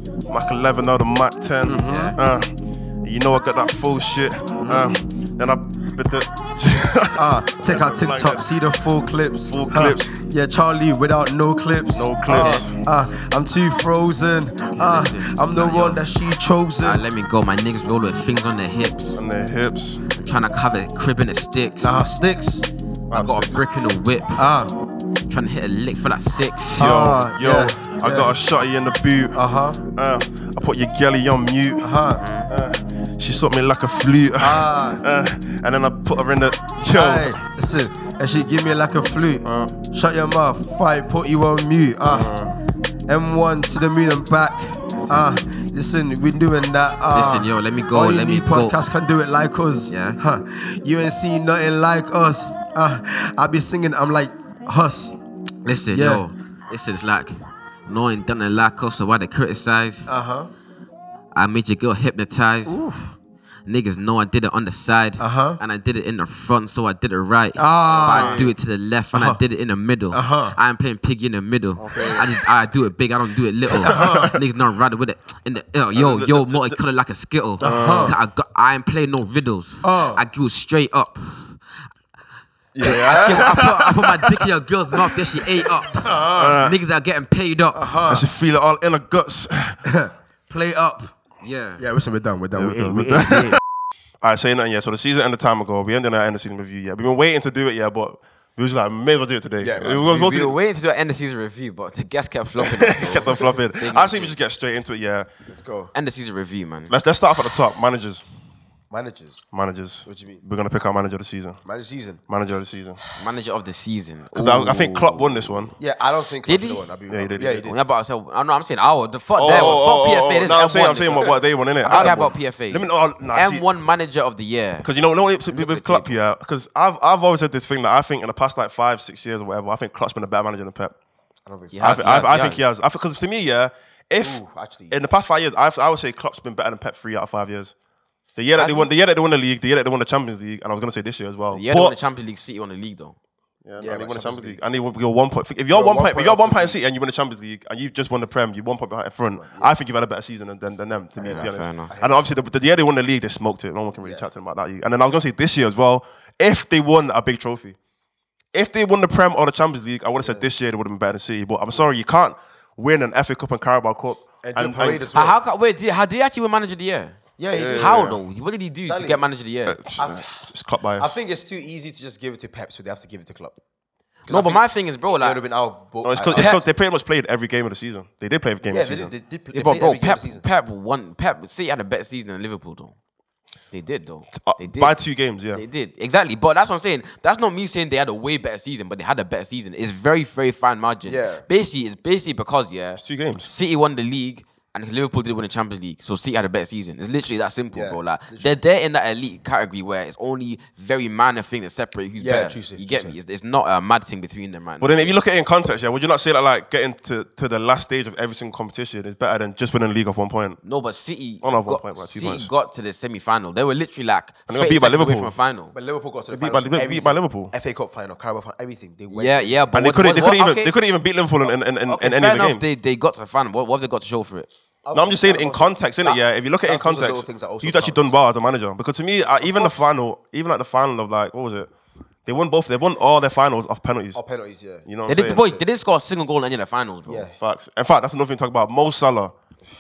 Mac 11 out of Mac 10. Yeah. Uh, you know I got that full shit. Um, then I bit the. Ah, take out Like TikTok, that. see the full clips. Full Huh. clips. Yeah, Charlie without no clips. No clips. Ah, ah, I'm too frozen. Ah, listen, I'm the nah, yo. one that she Alright, chosen. let me go. My niggas roll with things on their hips. on their hips. I'm trying to cover crib in the sticks. Uh-huh. Nah, Ah, sticks. I got a Sticks. brick in the whip. Ah, Trying to hit a lick for like six. Yo, Ah, yo, yeah, I yeah. got a shotty in the boot. uh huh. Uh, I put your galley on mute. Huh. Uh, she sucked me like a flute. Uh-huh. Ah. Uh, and then I put her in the. Yo. Hey, listen, and she give me like a flute. Uh. Shut your mouth, fight, put you on mute. Ah, Uh. M1 to the moon and back. Ah, listen, we doing that. Ah. Listen, yo, let me go, All you let me new go. podcasts can do it like us. Yeah. Huh. You ain't seen nothing like us. Ah, I be singing, I'm like us. Listen, Yeah. yo, listen, it's like knowing done like us, so why they criticize? Uh huh. I made your girl hypnotized. Niggas know I did it on the side, Uh-huh. and I did it in the front, so I did it right. Ah. But I do it to the left, and I did it in the middle. Uh-huh. I ain't playing piggy in the middle. I just I do it big, I don't do it little. Uh-huh. Niggas not rather with it in the Uh, ill. Yo, yo, multicolored like a skittle. I, got, I ain't playing no riddles. Uh-huh. Uh. I go straight up. Yeah. I put, I put my dick in your girl's mouth, then she ate up. Uh-huh. Niggas are getting paid up. I should feel it all in her guts. Play up. Yeah. Yeah, listen, we're done. We're done. we We done, ain't. we We ain't. we ain't. Alright, say nothing yet. So the season ended time ago. We ain't done our end of season review yet. We've been waiting to do it yet, but we was like, may as well do it today. Yeah, we man. was We, supposed we to- were waiting to do an end of season review, but the guests kept flopping. bro. kept on flopping. I think we just get straight into it. Yeah, Let's go. End of season review, man. let's let's start off at the top. Managers, Managers. managers. What do you mean? We're gonna pick our manager of the season. Manager season. Manager of the season. Manager of the season. 'Cause I, I think Klopp won this one. Yeah, I don't think Did Klopp he? won. I'll be- Yeah, he did, he Yeah, he did. did. We're about to say, I know, I'm saying our. The Oh, fuck that one. Fuck PFA. This no, I'm M1. saying, I'm saying what, what they won in it. I don't care about PFA. Let me know. oh, Nah, M1 manager of the year. Because you know, you know what, with- the with Klopp, yeah. Because I've I've always said this thing that I think in the past like five, six years or whatever, I think Klopp's been a better manager than Pep. I don't think so. He I, has, thi- he I, has, thi- I he think has. he has. I think because to me, yeah, if Ooh, actually. in the past five years, I, I would say Klopp's been better than Pep three out of five years. The year that they won, the year that they won the league, the year that they won the Champions League, and I was gonna say this year as well. Yeah, they won the Champions League. City won the league though. Yeah, Yeah, and they but won Champions the Champions League. League. And they, won- you're one point. If you're one one point, if point you're off one the point in City and you win the Champions League and you've just won the Prem, you're one point behind in front. I think you've had a better season than, than, than them, to me, to Yeah, be fair honest. enough. And obviously, the, the year they won the league, they smoked it. No one can really chat to them about that. And then I was gonna say this year as well, if they won a big trophy, if they won the Prem or the Champions League, I would have said this year they would have been better than City. But I'm sorry, you can't win an FA Cup and Carabao Cup. And the parade as How, well. how ca- wait? Did, how did he actually win manager of the year? Yeah, he did. How though? What did he do to Exactly. get manager of the year? Uh, it's Klopp bias. I think it's too easy to just give it to Pep, so they have to give it to Klopp. No, but my thing is, bro, They would like, have been out of both. No, it's I- I- because they pretty much played every game of the season. They did play every game Yeah, of the they season. did. They did play, yeah, but they bro, played every game Pep, of the season. Pep won. Pep City had a better season than Liverpool though. They did though. Uh, They did. by two games, yeah. They did exactly, but that's what I'm saying. That's not me saying they had a way better season, but they had a better season. It's very, very fine margin. Yeah. Basically, it's basically because yeah, It's two games. City won the league And Liverpool did win the Champions League, so City had a better season. It's literally that simple, Yeah, bro. Like they're they're in that elite category where it's only very minor thing that separate who's Yeah, better. true shit, you true get shit. me? It's, it's not a mad thing between them right now. But then if you look at it in context, yeah, would you not say that like getting to, to the last stage of every single competition is better than just winning the league off one point? No, but City Oh, no, one got, point, right, two City points. got to the semi final. They were literally like And they got 30 beat by seconds away Liverpool. from a final. But Liverpool got to the They beat finals. by Liv- everything. beat by Liverpool. FA Cup final, Carabao final, everything. They went. yeah, yeah, but And they what- couldn't, what- they couldn't what- even, okay. they couldn't even beat Liverpool in, in, in, Okay, in any fair of the enough, games. They, they got to the final. What, what have they got to show for it? No, I'm just saying in context, innit? Yeah, if you look at it in That's- those are little context, things that also you've actually done count. well as a manager. Because to me, uh, even the final, even like the final of like what was it? They won both. They won all their finals off penalties. Or penalties, yeah. You know, They, what I'm did, saying? boy, they didn't score a single goal in any of the finals, bro. Yeah. Facts. In fact, that's another thing to talk about. Mo Salah,